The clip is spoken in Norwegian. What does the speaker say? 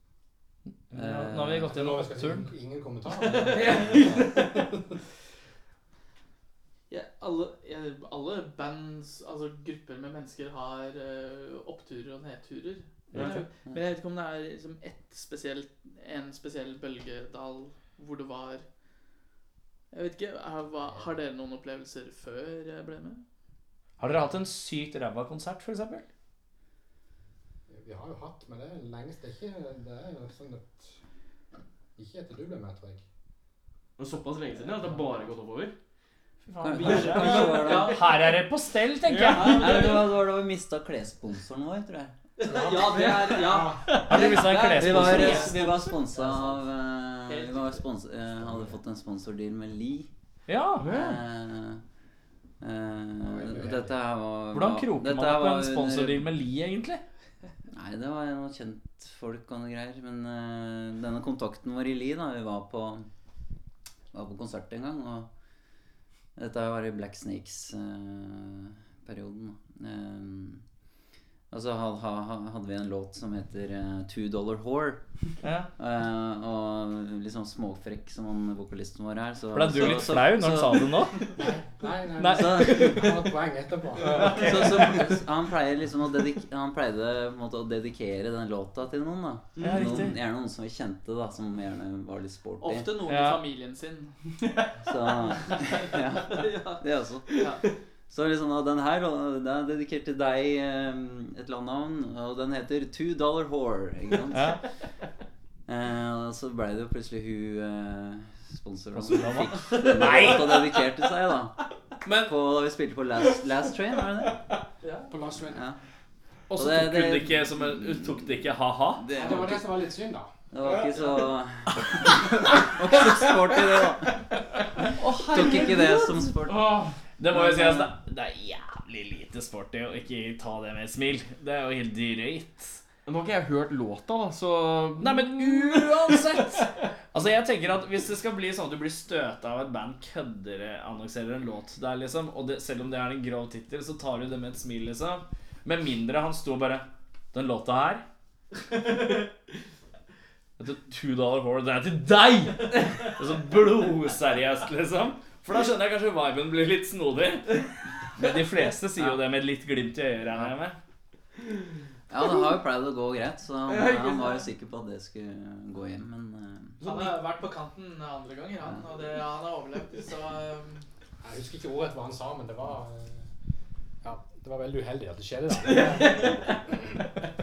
Nå, Eh, nå har vi gått gjennom oppturen. Ingen kommentarer. Ja, alle, ja, alle bands, altså grupper med mennesker, har eh, oppturer og nedturer. Men jeg, men jeg vet ikke om det er liksom ett spesielt, en spesiell bølgedal hvor det var Jeg vet ikke, har, hva- har dere noen opplevelser før jeg ble med? Har dere hatt en sykt ræva konsert, for eksempel? vi har jo hatt, men det er lengst det er ikke Det er sånn at Ikke etter du ble med, tror jeg. Men såpass lenge siden ja, at det har bare gått oppover? Fy faen, vi- Kanskje- kanskje var det- Ja, Her er det på stell, tenker jeg. Nei, men det var det var da vi mista klessponsoren vår, tror jeg. Ja, det er Ja! Har dere mistet Vi var, klessponsor? vi var sponsa av eh, Vi var spons eh, hadde fått en sponsordeal med Lee. Ja. Eh, eh, dette her var Hvordan kroker dette man her opp var en under- sponsordeal med Lie, egentlig? Nei, det var noen kjentfolk og noe greier. Men eh, denne kontakten vår i Li, da Vi var på, var på konsert en gang, og dette var i Black eh, Snakes-perioden. Eh, og så ha- ha- ha- hadde vi en låt som heter eh, Two Dollar Whore. Ja. Eh, og liksom småfrekk som han vokalisten vår er. Så, Ble du så- litt så- flau når han så- sa det nå? Nei, nei, Nei. så- Jeg har et poeng etterpå. så, så, så han pleier liksom å dedik Han pleide på en måte å dedikere den låta til noen, da. Ja, noen, riktig. gjerne noen som vi kjente, da, som gjerne var litt sporty. Ofte noen i Ja. familien sin. Så ja, Ja. Eh, det også. Ja. Så liksom, og den her og den er dedikert til deg, eh, et landnavn, og den heter Two Dollar Whore. Ikke sant? Ja. Eh, og så ble det jo plutselig hun eh, sponsoren som Sponsoren, fikk den låta dedikert til seg, da. Men- På, da vi spilte på Last, Last Train, var det det? På Last Train. Ja. Og så Og det- tok hun det det- ikke som en, hun tok det ikke ha-ha. Det, Nei, det var det som var litt synd, da. det var ikke så Det var ikke så sporty, det, da. Tok ikke det som sport. Det må jo sies, det, det er jævlig lite sporty å ikke ta det med et smil. Det er jo helt drøyt. Nå har ikke jeg hørt låta, da, så Nei, men uansett! Altså, jeg tenker at Hvis det skal bli sånn at du blir støta av et band kødder-annonserer en låt der, liksom, og det, selv om det er en grov tittel, så tar du det med et smil, liksom. Med mindre han sto og bare Den låta her Dette two dollar whore, den er til deg! Det er så blodseriøst, liksom. For da skjønner jeg kanskje viben blir litt snodig. Men de fleste sier jo det med et litt glimt i øyet, regner jeg med. Ja, det har jo pleid å gå greit, så han, Ja, ikke han var jo sant? sikker på at det skulle gå hjem, men eh, Han har vært på kanten andre ganger, han, og det, han har overlevd. Så um, Jeg husker ikke ordet hva han sa, men det var eh, Ja, det var veldig uheldig at det skjedde. da.